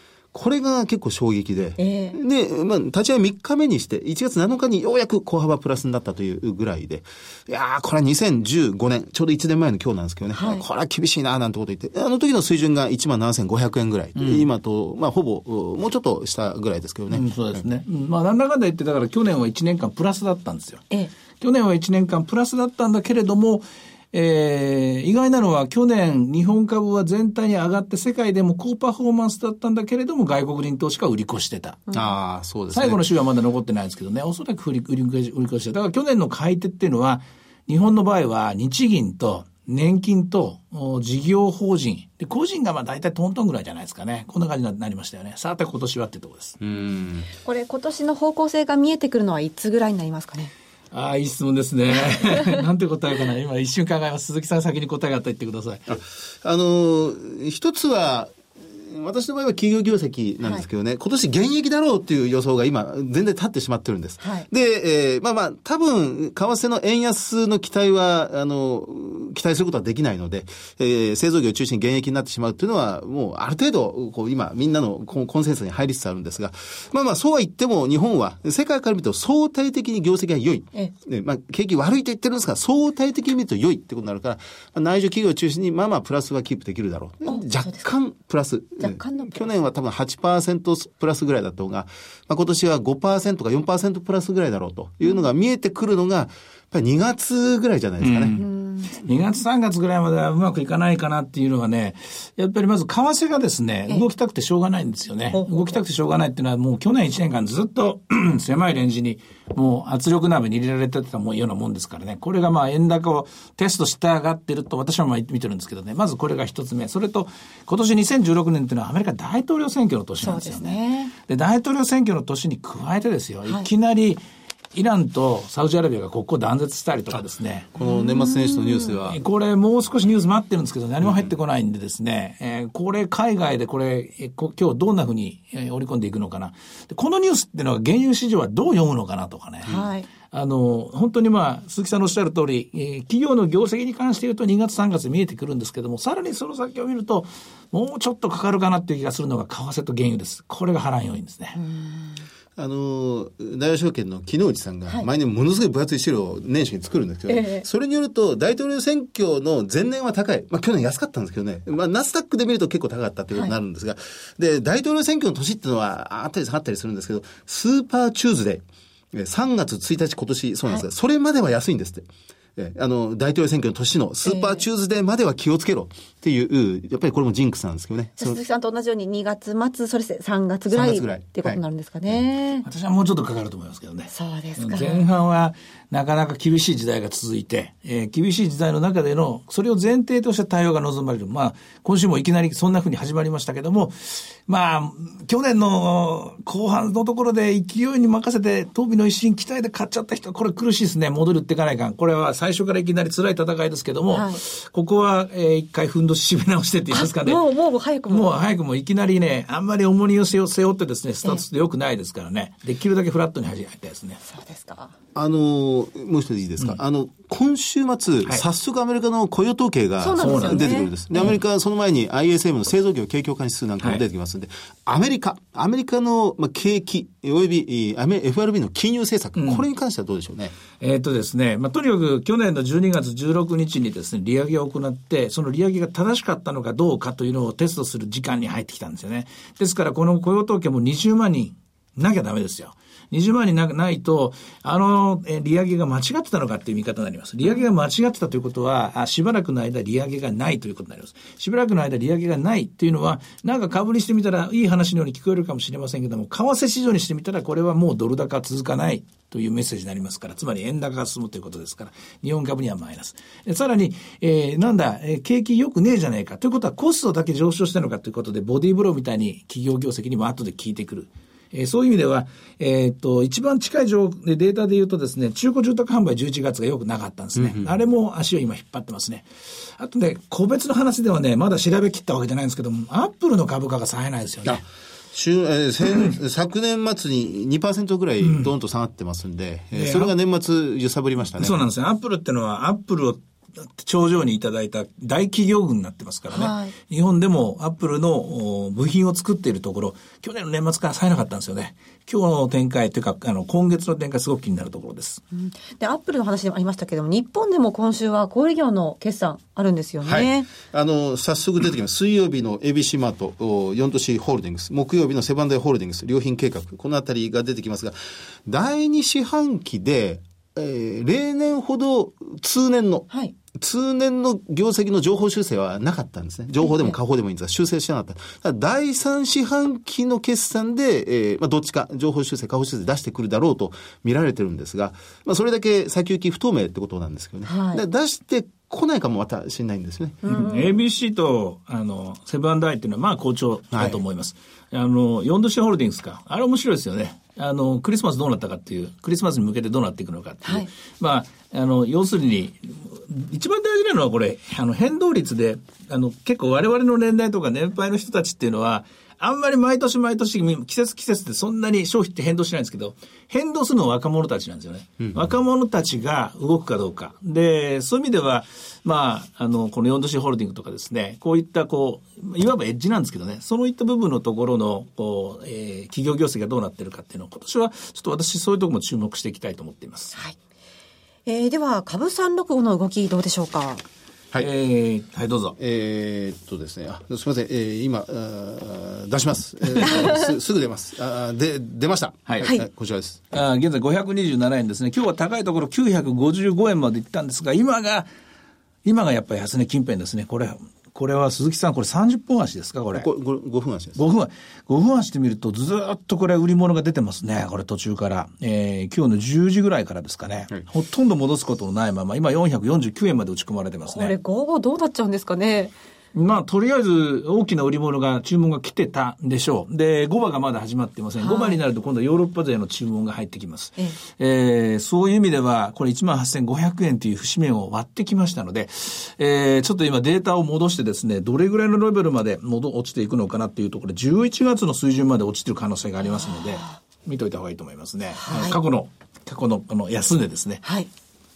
これが結構衝撃で。えで、まあ、立ち会い3日目にして、1月7日にようやく小幅プラスになったというぐらいで、いやー、これは2015年、ちょうど1年前の今日なんですけどね、これは厳しいななんてこと言って、あの時の水準が17,500円ぐらい。今と、まあ、ほぼ、もうちょっと下ぐらいですけどね。うんそうですね。うんまあ、なんだかんだ言って、だから去年は1年間プラスだったんですよ。ええ去年は1年間プラスだったんだけれども、えー意外なのは去年日本株は全体に上がって世界でも高パフォーマンスだったんだけれども外国人投資家は売り越してた。ああ、そうですね。最後の週はまだ残ってないですけどね、おそらく売り売り越し売り越してた。だから去年の買い手っていうのは、日本の場合は日銀と年金とお事業法人。で、個人がまあ大体トントンぐらいじゃないですかね。こんな感じになりましたよね。さて今年はってとこです。うん。これ今年の方向性が見えてくるのはいつぐらいになりますかね？ああ、いい質問ですね。なんて答えかな。今一瞬考えます。鈴木さん先に答えがあったら言ってください。あの、一つは、私の場合は企業業績なんですけどね、今年現役だろうっていう予想が今、全然立ってしまってるんです。はいで、えーまあまあ、多分、為替の円安の期待は、あの、期待することはできないので、えー製造業を中心に現役になってしまうっていうのは、もう、ある程度、こう、今、みんなのコンコンセンサスに入りつつあるんですが、まあまあ、そうは言っても、日本は、世界から見ると相対的に業績が良い。えね、まあ、景気悪いと言ってるんですが、相対的に見ると良いってことになるから、まあ、内需企業を中心に、まあまあ、プラスはキープできるだろう。若干プラス。若干のプラス去年は多分8%プラスぐらいだった方が、まあ、今年は5%か4%プラスぐらいだろうというのが見えてくるのが、やっぱり2月ぐらいじゃないですかね。2月3月ぐらいまではうまくいかないかなっていうのはね、やっぱりまず為替がですね、動きたくてしょうがないんですよね。動きたくてしょうがないっていうのはもう去年1年間ずっと狭いレンジにもう圧力鍋に入れられてたもようなもんですからね。これがまあ円高をテストして上がってると私はまあ見てるんですけどね。まずこれが一つ目。それと今年2016年っていうのはアメリカ大統領選挙の年なんですよそうですね。ねで、大統領選挙の年に加えてですよ、いきなりイランとサウジアラビアが国交断絶したりとかですね。この年末年始のニュースでは。これもう少しニュース待ってるんですけど、何も入ってこないんでですね、えーこれ海外でこれ、今日どんなふうに、えー織り込んでいくのかな。でこのニュースっていうのは原油市場はどう読むのかなとかね。はいあの、本当にまあ、鈴木さんのおっしゃる通り、えー企業の業績に関して言うと2月3月見えてくるんですけども、さらにその先を見ると、もうちょっとかかるかなっていう気がするのが為替と原油です。これが波乱要因ですね。あの、大和証券の木之内さんが、毎年ものすごい分厚い資料を年始に作るんですけど、ええそれによると、大統領選挙の前年は高い。まあ、去年安かったんですけどね。まあ、ナスダックで見ると結構高かったっていうことになるんですが、で、大統領選挙の年っていうのは、あったり下がったりするんですけど、スーパーチューズデー、えー3月1日今年そうなんですが、それまでは安いんですって。えーあの、大統領選挙の年のスーパーチューズデーまでは気をつけろっていう、やっぱりこれもジンクスなんですけどね。鈴木さんと同じように2月末、それして3月ぐら3い月ぐらいっていうことになるんですかね。私はもうちょっとかかると思いますけどね。そうですか。前半はなかなか厳しい時代が続いて、えー厳しい時代の中での、それを前提とした対応が望まれる。まあ、今週もいきなりそんな風に始まりましたけども、まあ、去年の後半のところで勢いに任せて、東美の一心期待で買っちゃった人は、これ苦しいですね。戻るっていかないかん。これは最初からいきなり辛い戦いですけども、はいここは、えー一回ふんどし締め直してって言いますかね。もう、もう早くも。もう早くもいきなりね、あんまり重荷を背負ってですね、スタートって良くないですからね。できるだけフラットに入りたいですね。そうですか。あのーもう一ついいですか、あの、今週末、早速アメリカの雇用統計が出てくるんです。で、アメリカはその前に ISM の製造業景況感指数なんかも出てきますんで、アメリカ、アメリカの、まあ、景気、および FRB の金融政策、これに関してはどうでしょうね？えっとですね、まあ、とにかく去年の12月16日にですね、利上げを行って、その利上げが正しかったのかどうかというのをテストする時間に入ってきたんですよね。ですから、この雇用統計も20万人なきゃダメですよ。20万人なないと、あの、え利上げが間違ってたのかっていう見方になります。利上げが間違ってたということは、あしばらくの間利上げがないということになります。しばらくの間利上げがないっていうのは、なんか株にしてみたらいい話のように聞こえるかもしれませんけども、為替市場にしてみたらこれはもうドル高続かないというメッセージになりますから、つまり円高が進むということですから、日本株にはマイナス。さらに、えーなんだ、えー景気良くねえじゃねえか。ということはコストだけ上昇したのかということで、ボディーブローみたいに企業業績にも後で効いてくる。えー、そういう意味では、えー、っと、一番近い情データで言うとですね、中古住宅販売11月がよくなかったんですね。うんうん、あれも足を今引っ張ってますね。あとね、個別の話ではね、まだ調べきったわけじゃないんですけども、アップルの株価が冴えないですよね。週えー、先 昨年末に2%ぐらいどんと下がってますんで、うん、えー、それが年末揺さぶりましたね。そうなんですね。アップルってのは、アップルを頂上にいただいた大企業群になってますからね。はい、日本でもアップルの部品を作っているところ、去年の年末からさえなかったんですよね。今日の展開というか、あの、今月の展開すごく気になるところです。うん、で、アップルの話でもありましたけども、日本でも今週は小売業の決算あるんですよね。はい、あの、早速出てきます。水曜日の ABC マート、4都市ホールディングス、木曜日のセバンダイホールディングス、良品計画、このあたりが出てきますが、第2四半期で、えー、例年ほど通年の、はい、通年の業績の情報修正はなかったんですね。情報でも下方でもいいんですが、修正してなかった。第三四半期の決算で、えー、まあ、どっちか情報修正、下方修正出してくるだろうと見られてるんですが、まあ、それだけ先行き不透明ってことなんですけどね。はい、出して来ないかもまたしないんですね。うん、ABC と、あの、セブンアイっていうのは、まあ、好調だと思います。はい、あの、ヨンドシホールディングスか。あれ面白いですよね。あの、クリスマスどうなったかっていう、クリスマスに向けてどうなっていくのかっていう。はい、まあ、あの、要するに、一番大事なのはこれ、あの、変動率で、あの、結構我々の年代とか年配の人たちっていうのは、あんまり毎年毎年、季節季節ってそんなに消費って変動しないんですけど、変動するのは若者たちなんですよね。うん、若者たちが動くかどうか。で、そういう意味では、まあ、あの、この4都市ホールディングとかですね、こういったこう、いわばエッジなんですけどね、そういった部分のところの、こう、えー、企業業績がどうなってるかっていうのを、今年はちょっと私そういうところも注目していきたいと思っています。はい。えー、では、株365の動きどうでしょうか？はい。えー、はい、どうぞ。えー、っとですね、あすみません、えー、今、あ出します。えー、すすぐ出ます。あで、出ました。はい。はい、こちらです。あ現在527円ですね。今日は高いところ955円までいったんですが、今が、今がやっぱり安値近辺ですね。これ、これは鈴木さん、これ30分足ですか、これ？こ 5, 分足です。5分足。5分足で見ると、ずっとこれ、売り物が出てますね、これ途中から。えー、今日の10時ぐらいからですかね。はい、ほとんど戻すことのないまま、今449円まで打ち込まれてますね。これ、午後どうなっちゃうんですかね。まあ、とりあえず大きな売り物が、注文が来てたんでしょう。で、5番がまだ始まっていません。5番になると今度はヨーロッパ勢の注文が入ってきます。ええー、そういう意味では、これ18,500円という節目を割ってきましたので、えー、ちょっと今データを戻してですね、どれぐらいのレベルまで戻落ちていくのかなっていうところで、11月の水準まで落ちてる可能性がありますので、見といた方がいいと思いますね。はい、過去の、過去の、この安値ですね。はい。